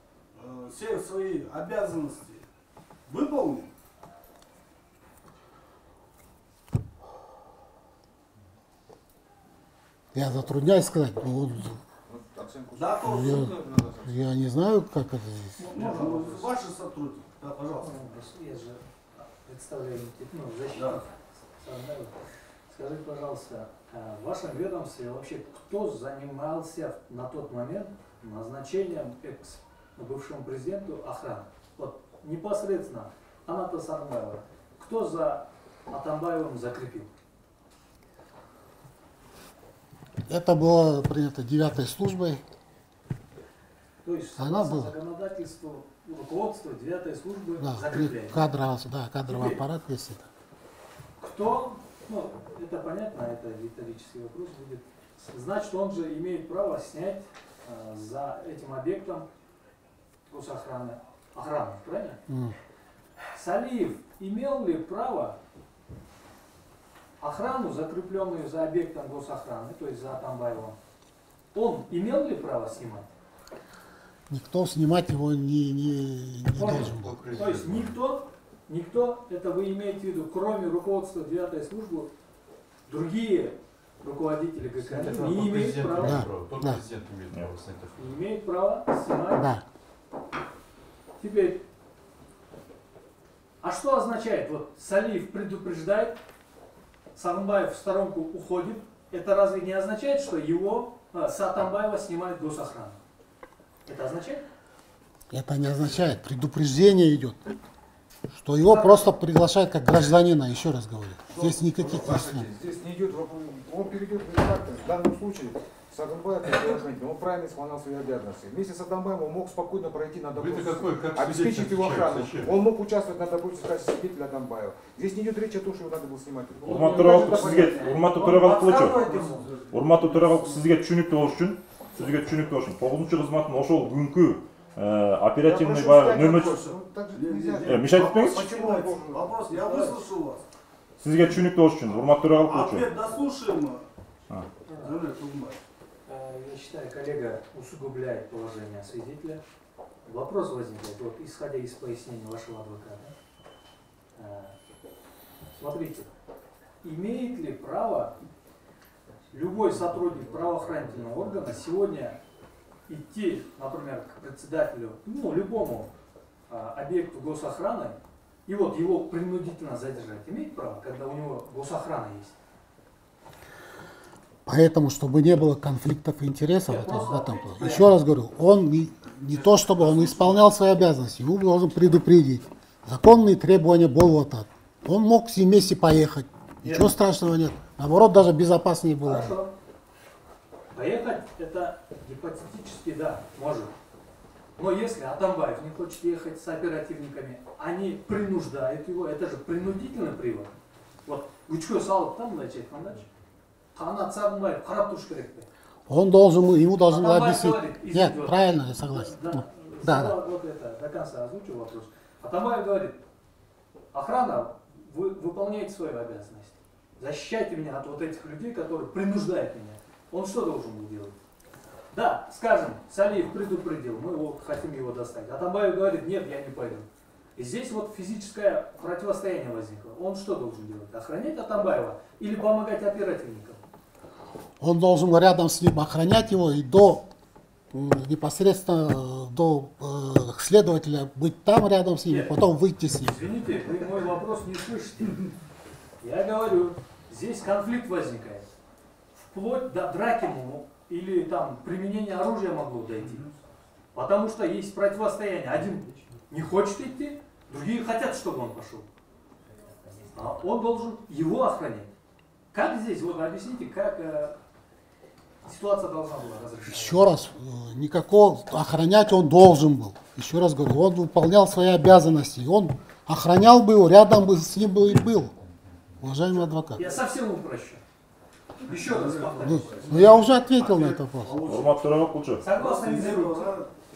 э, все свои обязанности выполнил? Я затрудняюсь сказать. но он- Оценку Да, я, я не знаю, как это здесь. ну, ваши сотрудники, да, пожалуйста. Я же представляю ну, Да. защитник. Сарнаева. Скажите, пожалуйста, а в вашем ведомстве вообще кто занимался на тот момент назначением экс бывшему президенту охраны? Вот непосредственно Аната Сарнаева. Кто за Атамбаевым закрепил? Это было принято девятой службой. То есть Она была. законодательству руководства 9 службы Да, закрепляет. кадровый, да, кадровый Теперь. аппарат есть это. Кто, ну, это понятно, это риторический вопрос будет. Значит, он же имеет право снять за этим объектом госохраны, охрану, правильно? М. Салиев имел ли право охрану, закрепленную за объектом госохраны, то есть за Атамбаевым, он имел ли право снимать? Никто снимать его не, не, не Понял. должен был. То есть никто, никто, это вы имеете в виду, кроме руководства 9 службы, другие руководители ГКН не имеют президент права, имеет Да. Только да. президент имеет право снять не имеют права снимать. Да. Теперь, а что означает? Вот Салиев предупреждает, Сагынбаев в сторонку уходит. Это разве не означает, что его, а, Сатамбаева снимает госохрана? Это означает? Это не означает, предупреждение идет, что его просто приглашают как гражданина, еще раз говорю. Здесь никаких честь, здесь не идет он перейдет в факты. В данном случае телохранитель, он правильно исполнял свои обязанности. Вместе с Адамбаевым он мог спокойно пройти на допрос, Вы-то какой, как обеспечить его охрану. зачем? Он мог участвовать на допросе в качестве свидетеля Адамбаева. Здесь не идет речь о том, что его надо было снимать. төрагалык кылуучу урматтуу төрагалык сизге түшүнүктүү болуш үчүн сизге түшүнүктүү болуш үчүн тогузунчу кызматтын ошол күнкү э, оперативный баягы нөмөчүсү Ну. Э, мешать этпеңизчи Почему Вопрос, я выслушал вас. сизге түшүнүктүү болуш үчүн урматтуу төрагалык кылуучу Ответ дослушаем. А. Э, Я считаю, коллега усугубляет положение свидетеля. Вопрос возникает, вот исходя из пояснений вашего адвоката. Э, Смотрите, имеет ли право любой сотрудник правоохранительного органа сегодня идти, например, к председателю, ну, любому а, объекту госохраны, и вот его принудительно задержать, имеет право, когда у него госохрана есть? Поэтому, чтобы не было конфликтов интересов, вот просто в этом плане. еще раз говорю, он не, не то, чтобы он исполнял свои обязанности, его должен предупредить. Законные требования Болвата. Он мог с ним вместе поехать. Ничего Нет. страшного нет. Наоборот, даже безопаснее было. бы. Хорошо. Поехать это гипотетически да, может. Но если Атамбаев не хочет ехать с оперативниками, они принуждают его, это же принудительный привод. Вот күчкө салып да мындайча айткандачы канат сагынбаев карап туруш керек пе Он должен, ему должен объяснить. Нет, правильно, я согласен. Да, Ну, Да, да. Вот это, до конца озвучу вопрос. Атамбаев говорит, охрана, вы выполняете свою обязанность. Защищайте меня от вот этих людей, которые принуждают меня. Он что должен был делать? Да, скажем, Салиев предупредил, мы его, хотим его достать. Атамбаев говорит, нет, я не пойду. И здесь вот физическое противостояние возникло. Он что должен делать? Охранять Атамбаева или помогать оперативникам? Он должен рядом с ним охранять его и до непосредственно э, до э, следователя быть там рядом с ним, Нет. потом выйти с ним. Извините, вы мой вопрос не слышите. Я говорю, здесь конфликт возникает. Вплоть до драки ему или там применения оружия могло дойти. Потому что есть противостояние. Один не хочет идти, другие хотят, чтобы он пошел. А он должен его охранять. Как здесь, вот объясните, как э, ситуация должна была разрешаться? Еще раз, э, никакого охранять он должен был. Еще раз говорю, он выполнял свои обязанности. Он охранял бы его, рядом бы с ним был и был. Уважаемый адвокат. Я совсем упрощу. Еще раз повторюсь. ну, я уже ответил на этот вопрос. урматтуу төрагалык кылуучу Согласно После инструкции. этого